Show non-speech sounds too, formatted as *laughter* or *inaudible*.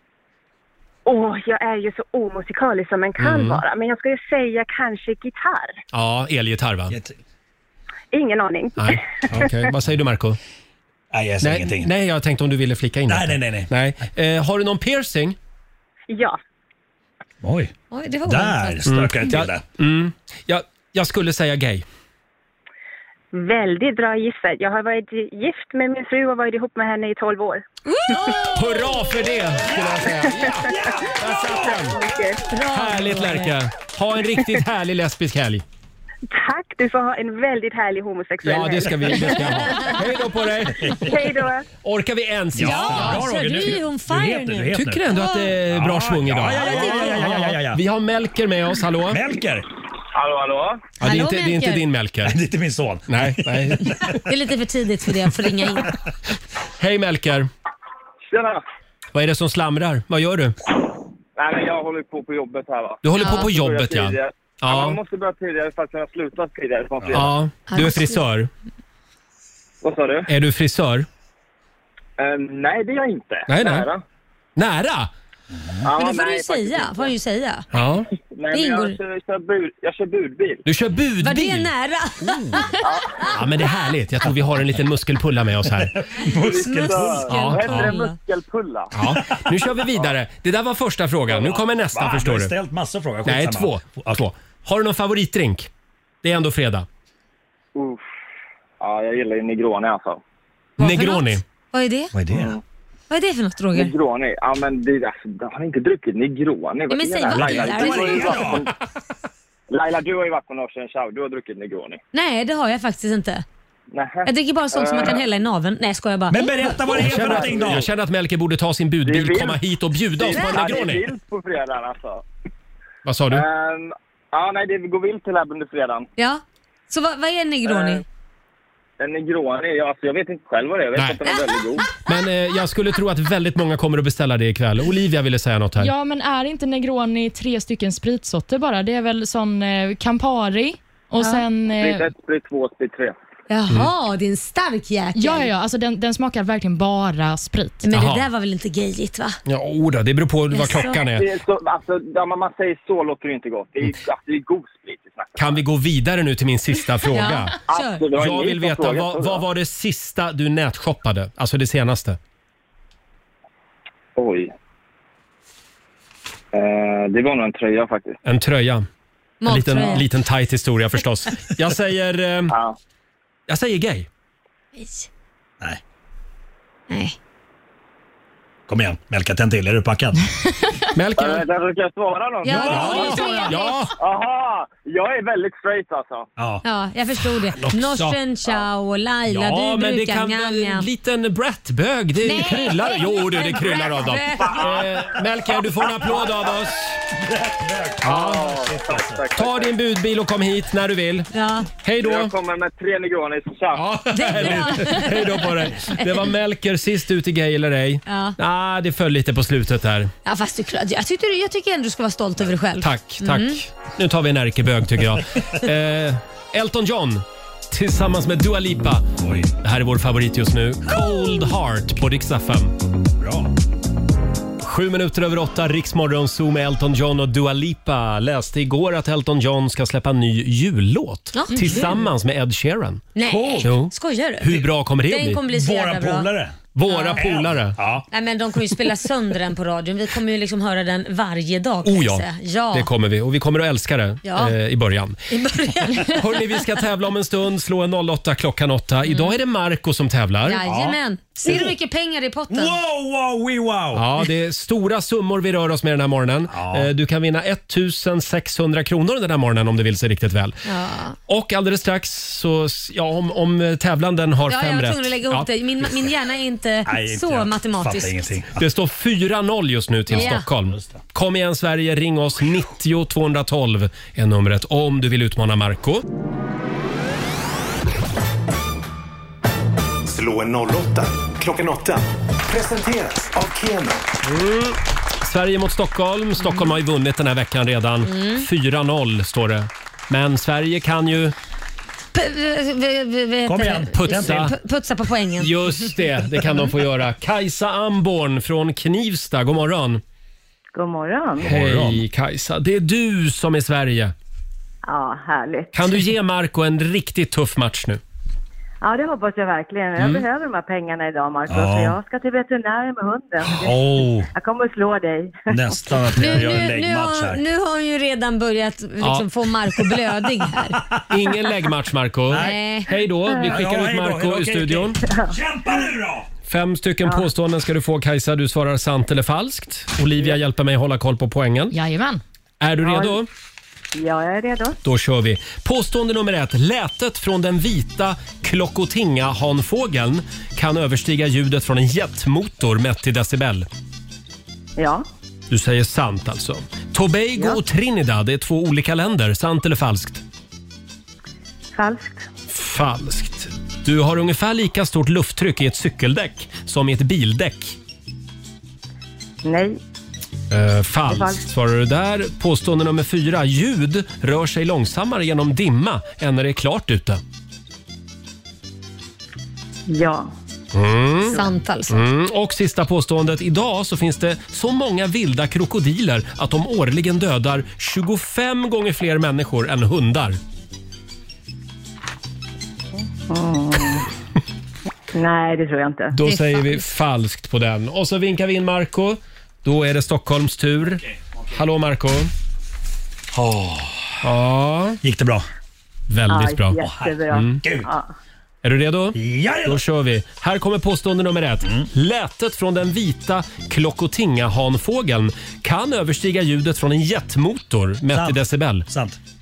Åh, jag är ju så omusikalisk som man kan Mm. vara. Men jag skulle säga kanske gitarr. Ja, elgitarr va? Ingen aning. Nej, okej. Vad säger du Marco? Nej, jag nej, Nej, jag tänkte om du ville flika in Nej, detta. nej, nej, nej. Eh, Har du någon piercing? *laughs* Ja. Oj. Oj, det var Där oväntat. strök jag till det. Mm. Jag, jag skulle säga gay. Väldigt bra gissat. Jag har varit gift med min fru och varit ihop med henne i 12 år. Hurra för det! Skulle jag säga. Där satt den! Härligt Lärka! Ha en riktigt härlig lesbisk helg. Tack! Du får ha en väldigt härlig homosexuell Ja, det ska vi- det ska jag ha. Hej då på dig! Hej då! Orkar vi en sista? Ja, Bra, Roger. du är ju on fire nu. Tycker du ändå att det är bra svung idag? ja, ja, ja, ja, ja, ja, ja. Vi har Melker med oss, hallå? Melker! Hallå, hallå? Ja, det, är Hallå, inte, det är inte Melker. din Melker. *laughs* det är inte min son. Nej, nej. Det är lite för tidigt för det. Jag får ringa *laughs* in. Hej Melker! Tjena! Vad är det som slamrar? Vad gör du? Nej, men jag håller på på jobbet här va. Du håller på på Jag måste jobbet, börja ja. tidigare. Ja. Man måste börja tidigare för att kunna sluta tidigare på en fredag. Ja, du är frisör. Vad sa du? Är du frisör? Eh, nej, det är jag inte. Nej, nej. Nära. Nära? Ja, Men det får du ju nej, faktiskt säga. inte. Får han ju säga. Ja. Nej, Det men ingår- jag, kör, jag, kör bud, jag kör budbil. Du kör Var det budbil? nära? Ja, men det är härligt. Jag tror vi har en liten muskelpulla med *laughs* oss här. Muskelpulla. Ja, Hellre ja. muskelpulla. Ja, nu kör vi vidare. Det där var första frågan. Nu kommer nästa, Va? förstår har du. ställt massor av frågor. Nej, Skitsamma. två. två. Har du någon favoritdrink? Det är ändå fredag. Uff. Ja, jag gillar ju negroni alltså. Mm. Negroni. Vad är det? Vad är det? Vad är det för något Roger? Negroni? Ja, men det, alltså, jag har inte druckit negroni. men säg vad det är. Laila, du har ju varit på- Laila, du har ju varit på Norsen Chow. Du har druckit negroni. Nej, det har jag faktiskt inte. Nähä. Jag dricker bara sånt som man kan Eh, hälla i naveln. Nej, skojar bara. Jag känner att- Jag känner att Melker borde ta sin budbil, vill. komma hit och bjuda oss på en Ja, Det är negroni. vilt på fredagen alltså. Vad sa du? Ehm, ja, nej, det går vilt till här under fredagen. Ja. Så vad, vad är Eh. negroni? En negroni, ja, alltså, jag vet inte själv vad det är. Jag vet Nej. att den är väldigt *laughs* god. Men eh, jag skulle tro att väldigt många kommer att beställa det ikväll. Olivia ville säga något här. Ja, men är inte Negroni tre stycken spritsorter bara? Det är väl sån eh, Campari och sen... Sprit Eh, 1, sprit 2, sprit 3. Jaha, Mm. det är en stark jäkel. ja, ja, ja. Alltså den, den smakar verkligen bara sprit. Men Jaha. det där var väl inte gayigt va? Ja, oda, det beror på vad klockan Det är. är så, alltså, ja, men man säger så låter det inte gott. Det är, alltså, det är god sprit vi snackar Mm. Kan vi gå vidare nu till min sista fråga? Alltså, det var Jag ingen vill som veta, frågade, vad, tror jag. vad var det sista du nätshoppade? Alltså det senaste? Oj. Eh, det var nog en tröja faktiskt. En tröja. En Mattröja. liten, liten tight historia *laughs* förstås. Jag säger... Eh, Jag säger gay. Kom igen, Melker, tänd till. Är du packad? Melker? Jag vet inte, Eh, ska jag svara någon? Ja, det vore trevligt. Ja. Aha, jag är väldigt straight alltså. Ja. Ja, jag förstod det. också. Norsen ciao, Laila, ja, du men det brukar kan njam, vara en njam. liten bratbög. Det Nej. kryllar. Jo, du, det kryllar *laughs* av dem. Eh, Melker, du får en applåd av oss. Ja. alltså. Ta din budbil och kom hit när du vill. Ja. Hej då! Jag kommer med tre negronis. Tja! Härligt. *laughs* Hej då på dig! Det var Melker sist ut i Gay eller ej. Ja. Ah, det föll lite på slutet där. Ja, fast du, klar- jag, tyckte, du- jag tycker ändå du ska vara stolt över dig själv. Tack, tack. Mm. Nu tar vi en ärkebög tycker *laughs* jag. Eh, Elton John tillsammans med Dua Lipa. Det här är vår favorit just nu. Cold Heart på Rix FM. Bra. Sju minuter över åtta, Riksmorgon Zoo med Elton John och Dua Lipa. Läste igår att Elton John ska släppa en ny jullåt Ja, kul. tillsammans med Ed Sheeran. Nej, Jo. skojar du? Hur bra kommer det Den att bli? kommer bli så Våra jävla bra. polare. Våra Ja. polare. Ja. Nej, men de kommer ju spela sönder den på radion. Vi kommer ju liksom höra den varje dag. kan Oh jag ja, säga. ja. det kommer vi. Och vi kommer att älska det Ja. eh, i början. I *laughs* början. Hörni, vi ska tävla om en stund. Slå en 08 klockan 8. Mm. Idag är det Marco som tävlar. Jajamän. Ser du hur mycket pengar i potten? Wow, wow, we wow! Ja, det är stora summor vi rör oss med den här morgonen. Eh, Du kan vinna 1600 kronor den här morgonen om det vill sig riktigt väl. Ja. Och alldeles strax, så, ja, om, om tävlanden har Ja, jag fem var rätt. tvungen att lägga ihop Ja. det. Min, min hjärna är inte så matematisk. Det står 4-0 just nu till Ja. Stockholm. Kom igen Sverige, ring oss. 90 212 är numret om du vill utmana Marco. Slå en 08 klockan 8. Presenteras av Keno. Mm. Sverige mot Stockholm. Stockholm har ju vunnit den här veckan redan. Mm. 4-0 står det. Men Sverige kan ju... P- v- v- v- vet Kom du- igen, putsa. P- Putsa på poängen. Just det, det kan de få göra. Kajsa Amborn från Knivsta, god morgon. God morgon. Hej Kajsa, det är du som är Sverige. Ja, härligt. Kan du ge Marco en riktigt tuff match nu? Ja, det hoppas jag verkligen. Jag Mm. behöver de här pengarna idag, Marco, Ja. för jag ska till veterinären med hunden. Oh. Jag kommer att slå dig. Nästan att jag Nu- gör en nu- Nu läggmatch har, här. nu har hon ju redan börjat liksom Ja. Mm. få Marco blödig här. Ingen läggmatch Marco. Nej. Hej då, vi Ja, skickar hej ut då, Marco hej då, i okej, studion. Kämpa nu då! Fem stycken påståenden ska du få Kajsa. Du svarar sant eller falskt. Olivia hjälper mig hålla koll på poängen. Jajamän. Är du redo? Ja, jag är redo. Då kör vi. Påstående nummer ett. Lätet från den vita klockotinga-hanfågeln kan överstiga ljudet från en jetmotor mätt i decibel. Ja, Du säger sant alltså. Tobago och Trinidad är två olika länder. Sant eller falskt? falskt. Falskt. Du har ungefär lika stort lufttryck i ett cykeldäck som i ett bildäck. Nej, Eh, falskt Falskt. svarar du där. Påstående nummer fyra. Ljud rör sig långsammare genom dimma än när det är klart ute. ja. Mm. Sant alltså. Mm. Och sista påståendet. Idag så finns det så många vilda krokodiler att de årligen dödar 25 gånger fler människor än hundar. Mm. Nej, det tror jag inte. Då säger vi falskt på den. Och så vinkar vi in Marco. Då är det Stockholms tur. Hallå Marco. Ja. Gick det bra? Ah, Väldigt bra. Jättebra. Mm. Ja. Är du redo? Jajamän. Då kör vi. Här kommer påstående nummer ett. Mm. Lätet från den vita klockotingahanfågeln kan överstiga ljudet från en jetmotor mätt i decibel. Sant.